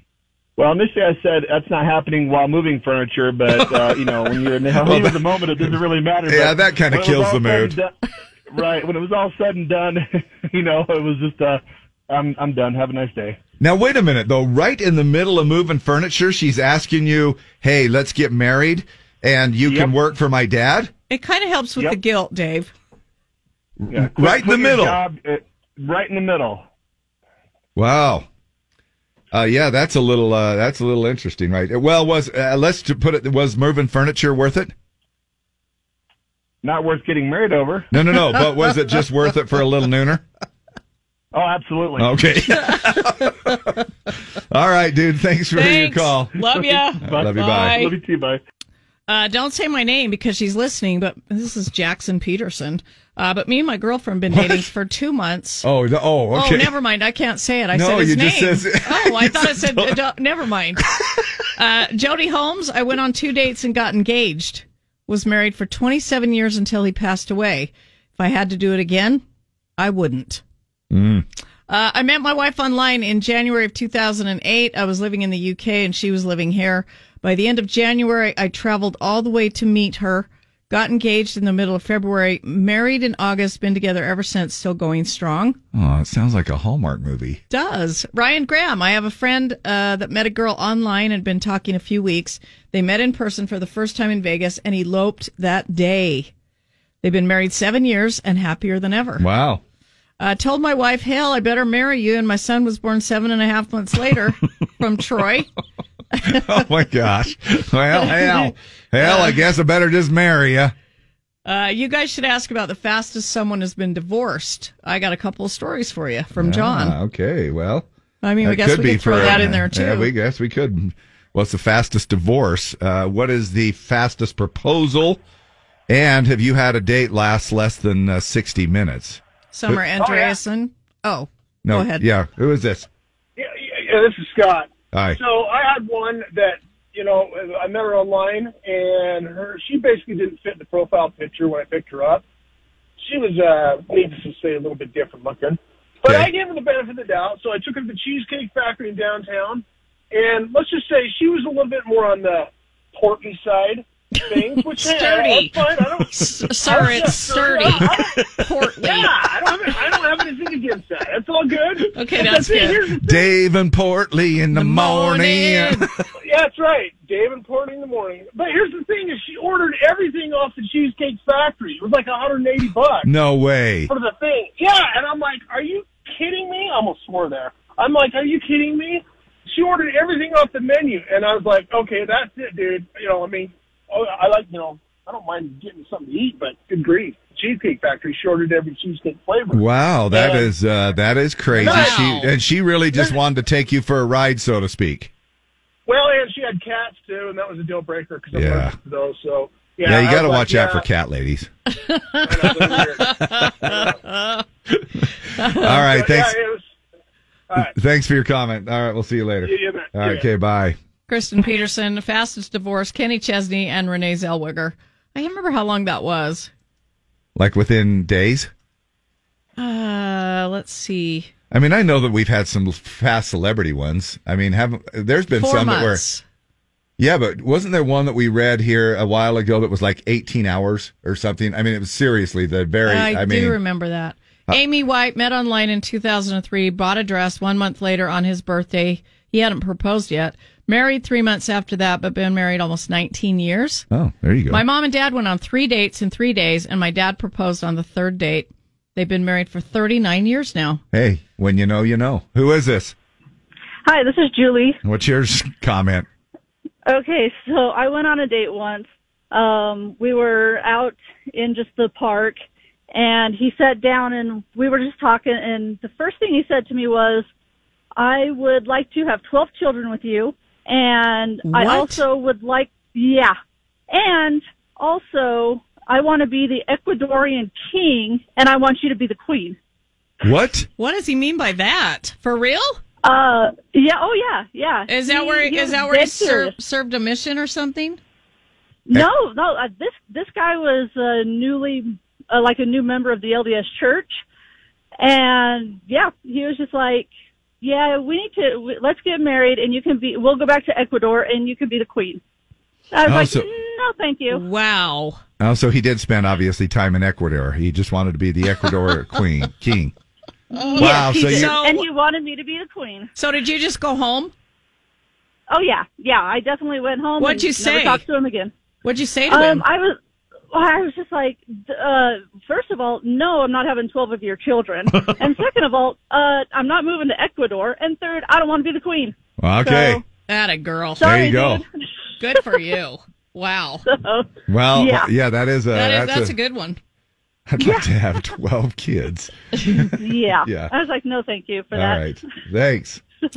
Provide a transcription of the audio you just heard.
Well, initially I said that's not happening while moving furniture, but uh, you know when you're in the Well, heat that- of the moment, it doesn't really matter. Yeah, But that kinda when it was kills all the said mood. and done- right when it was all said and done, you know, it was just uh, I'm I'm done. Have a nice day. Now, wait a minute, though. Right in the middle of moving furniture, she's asking you, hey, let's get married and you can work for my dad. It kind of helps with the guilt, Dave. Yeah, quit- Right in the quit your middle. job, eh, right in the middle. Wow. Uh, yeah, that's a little uh, that's a little interesting, right? Well, was uh, let's to put it was moving furniture worth it? Not worth getting married over. No, no, no. but was it just worth it for a little nooner? Oh, absolutely. Okay. All right, dude. Thanks for Thanks. your call. Love ya. Love you. Bye. Bye. Love you too. Bye. Uh, don't say my name because she's listening, but this is Jackson Peterson. Uh, but me and my girlfriend been dating for two months. Oh, no, oh, okay. Oh, never mind. I can't say it. I No, said his you name. just says- oh, I you thought it just said. don't- don't- never mind. Uh, Jody Holmes. I went on two dates and got engaged. Was married for 27 years until he passed away. If I had to do it again, I wouldn't. Mm. Uh, I met my wife online in January of 2008. I was living in the UK and she was living here. By the end of January, I traveled all the way to meet her, got engaged in the middle of February, married in August, been together ever since, still going strong. Oh, it sounds like a Hallmark movie. Does Ryan Graham? I have a friend uh, that met a girl online and been talking a few weeks. They met in person for the first time in Vegas and eloped that day. They've been married seven years and happier than ever. Wow. Uh, told my wife, "Hell, I better marry you." And my son was born seven and a half months later from Troy. Oh my gosh. Well, hell, hell. I guess I better just marry you. Uh, you guys should ask about the fastest someone has been divorced. I got a couple of stories for you from John. Ah, okay. Well, I mean, we that guess we could throw that in there, Yeah, too. we guess we could. What's the fastest divorce? Uh, what is the fastest proposal? And have you had a date last less than uh, sixty minutes? Summer Who- Andreasen. Oh, No. go ahead. Yeah. Who is this? Yeah, yeah, this is Scott. Hi. So I had one that you know I met her online, and her she basically didn't fit the profile picture when I picked her up. She was, uh, needless to say, a little bit different looking. But I gave her the benefit of the doubt, so I took her to the Cheesecake Factory in downtown, and let's just say she was a little bit more on the porky side. of Things, which hey, Sturdy. I, that's fine. I don't, Sir, Yeah, it's sturdy. Portly. Yeah, I don't, have, I don't have anything against that. That's all good. Okay, But that's the thing, good. here's the Dave and Portly in the, morning. yeah, that's right. Dave and Portland in the morning. But here's the thing: is she ordered everything off the Cheesecake Factory. It was like 180 bucks no way. for the thing. Yeah, and I'm like, are you kidding me? I almost swore there. I'm like, are you kidding me? She ordered everything off the menu, and I was like, okay, that's it, dude. You know, I mean, oh, I like, you know, I don't mind getting something to eat, but good grief, Cheesecake Factory she ordered every cheesecake flavor. Wow, that is uh, that is crazy. She and she really just wanted to take you for a ride, so to speak. Well, and she had cats too, and that was a deal breaker because I'm Yeah. allergic to those. So Yeah, yeah, you I got to was watch like, out for cat ladies. yeah. All right, So, yeah, thanks. it was- Thanks for your comment. All right, we'll see you later. See you, man. All right, okay, bye. Kristen Peterson, fastest divorce, Kenny Chesney and Renee Zellweger. I can't remember how long that was. Like within days. Uh, let's see. I mean, I know that we've had some fast celebrity ones. I mean, haven't there's been Four some months. that were. Yeah, but wasn't there one that we read here a while ago that was like 18 hours or something? I mean, it was seriously the very. I, I, mean, do remember that. Uh, Amy White met online in 2003, bought a dress one month later on his birthday. He hadn't proposed yet. Married three months after that, but been married almost 19 years. Oh, there you go. My mom and dad went on three dates in three days, and my dad proposed on the third date. They've been married for 39 years now. hey, when you know, you know. Who is this? Hi, this is Julie. What's your comment? Okay, so I went on a date once. Um, we were out in just the park and he sat down and we were just talking and the first thing he said to me was, I would like to have 12 children with you and What? I also would like, yeah. And also I want to be the Ecuadorian king and I want you to be the queen. What? What does he mean by that? For real? Uh, yeah. Oh, yeah. Yeah. Is that He- where he is was that where he dead ser- serious. served a mission or something? No, no. Uh, this this guy was uh, newly uh, like a new member of the LDS Church, and yeah, he was just like, yeah, we need to we, let's get married, and you can be. We'll go back to Ecuador, and you can be the queen. I was Oh, like, so- no, thank you. Wow. Oh, so he did spend obviously time in Ecuador. He just wanted to be the Ecuador queen king. Wow, Oh, Yes, he so did. you- and he wanted me to be the queen. So did you just go home? Oh yeah, yeah. I definitely went home. What'd and you never say? Talked to him again. What'd you say to um, him? I was. well, I was just like, d- uh, first of all, no, I'm not having 12 of your children. and second of all, uh, I'm not moving to Ecuador. And third, I don't want to be the queen. Okay. So- That a girl. There you Sorry, go. Good for you. Wow. well, yeah. Yeah. that is a That is- that's, that's a good one. I'd like to have twelve kids. yeah. Yeah. I was like, no, thank you for All that. right, thanks.